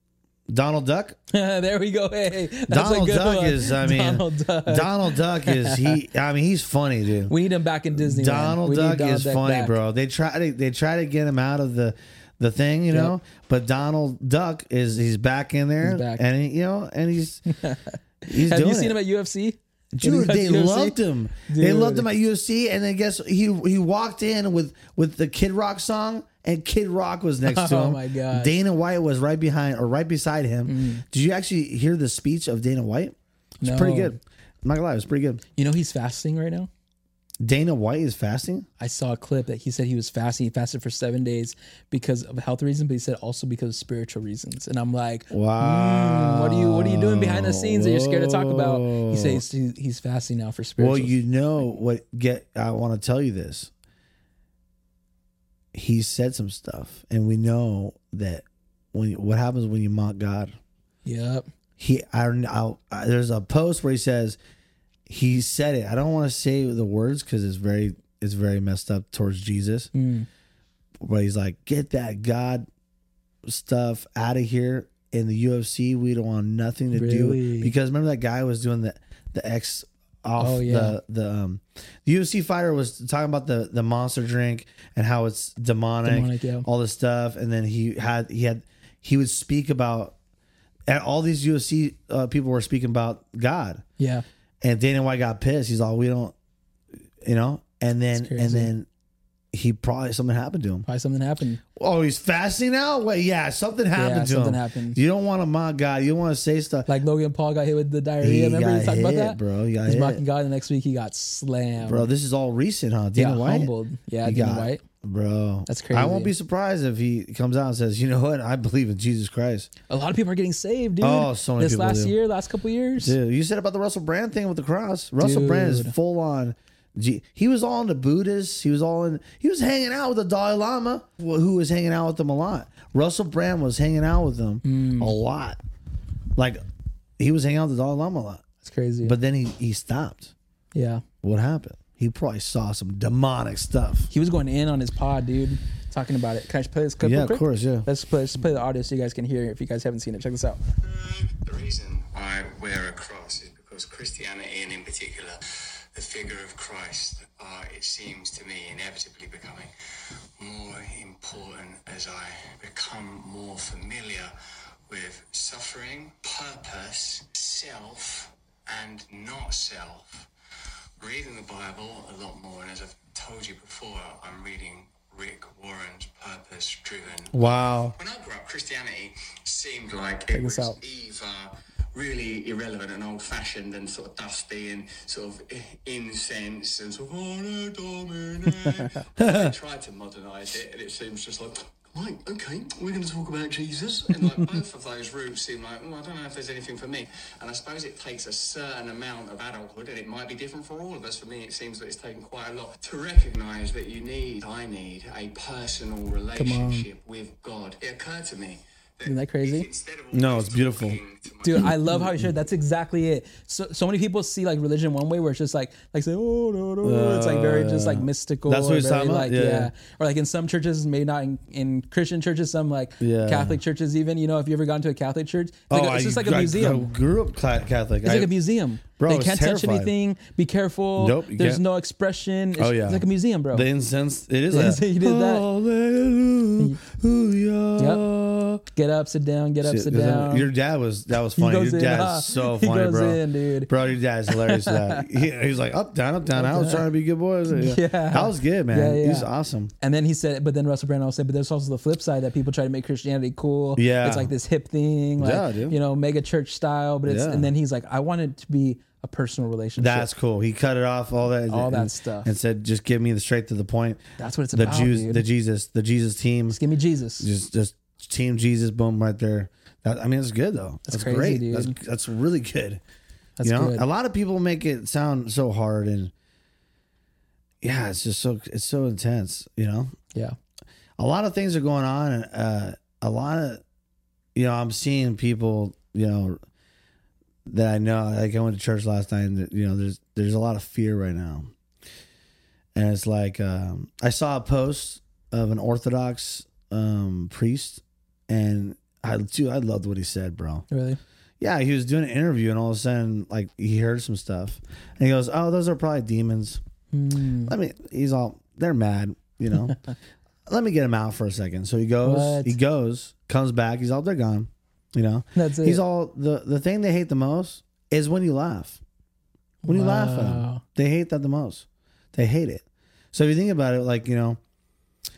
Donald Duck. there we go. Hey, that's a Donald good Duck one. is. I mean, Donald Duck. Donald Duck is. He. I mean, he's funny, dude. Uh, we need him back in Disney. Donald Duck is funny, bro. They try to they try to get him out of the the thing, you know. But Donald Duck is he's back in there, back. and he, you know, and he's he's Have doing you seen it. him at UFC? Dude, When they he got to UFC? loved him. They Dude. loved him at UFC, and then guess he he walked in with with the Kid Rock song, and Kid Rock was next to Oh him. my gosh. Dana White was right behind or right beside him. Did you actually hear the speech of Dana White? It's pretty Mm. No. good. I'm not gonna lie, it was pretty good. You know he's fasting right now. Dana White is fasting. I saw a clip that he said he was fasting. He fasted for seven days because of health reasons, but he said also because of spiritual reasons. And I'm like, "Hmm, Wow. Mm, what are you What are you doing behind the scenes that you're scared to talk about? He says he's, he's fasting now for spiritual. Well, you know what? Get I want to tell you this. He said some stuff, and we know that when what happens when you mock God. yep. He I, I, I there's a post where he says he said it. I don't want to say the words because it's very it's very messed up towards Jesus. Hmm. But he's like, get that God stuff out of here in the UFC. We don't want nothing to Really? do because remember that guy was doing the the X off Oh, yeah. the the um the UFC fighter was talking about the the monster drink and how it's demonic, Demonic, yeah. all this stuff, and then he had he had he would speak about and all these UFC uh, people were speaking about God. Yeah. And Dana White got pissed. He's like, we don't, you know. And then That's crazy. and then he probably something happened to him. Probably something happened. Oh, he's fasting now. Wait, yeah, something happened yeah, to something him. happened. You don't want to mock God. You don't want to say stuff. Like Logan Paul got hit with the diarrhea. he Remember got he talked hit, about that? bro. He got He's hit. mocking God, and the next week he got slammed. bro. This is all recent, huh? he Dana got White, humbled. Yeah, He Dana got- White. bro. That's I won't crazy. be surprised if he comes out and says, you know what, I believe in Jesus Christ. A lot of people are getting saved, dude. Oh, so many this people last do. year, last couple years. Dude, you said about the Russell Brand thing with the cross. Russell Brand is Dude. full on. G- He was all into Buddhists. He was all in. He was hanging out with the Dalai Lama, wh- who was hanging out with them a lot. Russell Brand was hanging out with them Mm. a lot. Like he was hanging out with the Dalai Lama a lot. That's crazy. But then he he stopped. yeah, What happened? He probably saw some demonic stuff. he was going in on his pod, dude, talking about it. Can I just play this clip? Yeah, real of quick? course. Yeah. Let's play, let's play the audio so you guys can hear it if you guys haven't seen it. Check this out. The reason I wear a cross is because Christianity, and in particular the figure of Christ, are, it seems to me, inevitably becoming more important as I become more familiar with suffering, purpose, self, and not self. Reading the Bible a lot more, and as I've told you before, I'm reading Rick Warren's Purpose Driven Wow. when I grew up, Christianity seemed like it this was out. either really irrelevant and old-fashioned and sort of dusty and sort of i- incense and sort of oh no, Domine. they tried to modernise it, and it seems just like. Right, okay, we're going to talk about Jesus. And like both of those routes seem like, well, I don't know if there's anything for me. And I suppose it takes a certain amount of adulthood, and it might be different for all of us. For me, it seems that it's taken quite a lot to recognise that you need, I need, a personal relationship with God. It occurred to me. Isn't that if crazy? instead of No, always it's beautiful. talking to my- Dude, I love how you shared. That's exactly it. So, so many people see like religion one way, where it's just like, like say, oh no, no, it's like very just like mystical. Uh, That's what or he's very, talking about? like, Yeah. Or like in some churches, maybe not in, in Christian churches, some like Yeah. Oh, Catholic churches, even. You know, if you ever gone to a Catholic church, it's, like a, it's just like a museum. grew up cla- Catholic. It's I- like a museum. Bro, they it's can't touch terrifying. anything. Be careful. Nope, you There's can't. no expression. It's, Oh, yeah. it's like a museum, bro. The incense. It is. Like So you did that. Hallelujah. get up, sit down. Get up, Shit, sit is that- down. Your dad was that was funny. goes Your in, dad huh? is so He funny, goes bro. in, dude. Bro, your dad's hilarious. for that he, he's like up down, up down. I was trying to be a good boy. I was like, Yeah. I was good, man. Yeah, yeah. He's awesome. And then he said, but then Russell Brand also said, but there's also the flip side that people try to make Christianity cool. Yeah. It's like this hip thing, like, Yeah, dude. you know, mega church style. But it's, Yeah. and then he's like, I want it to be a personal relationship. That's cool. He cut it off all that, All and- that stuff. and said, "Just give me the straight to the point." That's what it's the about, Jews, dude. the Jesus, the Jesus team, Just give me Jesus. just just team Jesus, boom, right there. That, I mean, it's good though. That's, crazy, great. dude. That's that's really good. That's you know, good. a lot of people make it sound so hard, and yeah, it's just so it's so intense. You know, yeah. a lot of things are going on and uh, a lot of you know i'm seeing people you know that i know like i went to church last night and you know there's there's a lot of fear right now and it's like um, i saw a post of an orthodox um, priest and i too i loved what he said bro Really? yeah he was doing an interview and all of a sudden like he heard some stuff and he goes oh those are probably demons Mm. let me he's all they're mad you know let me get him out for a second so he goes What? he goes comes back he's all they're gone you know That's it. he's all the the thing they hate the most is when you laugh when you laugh at them Wow. they hate that the most they hate it so if you think about it like you know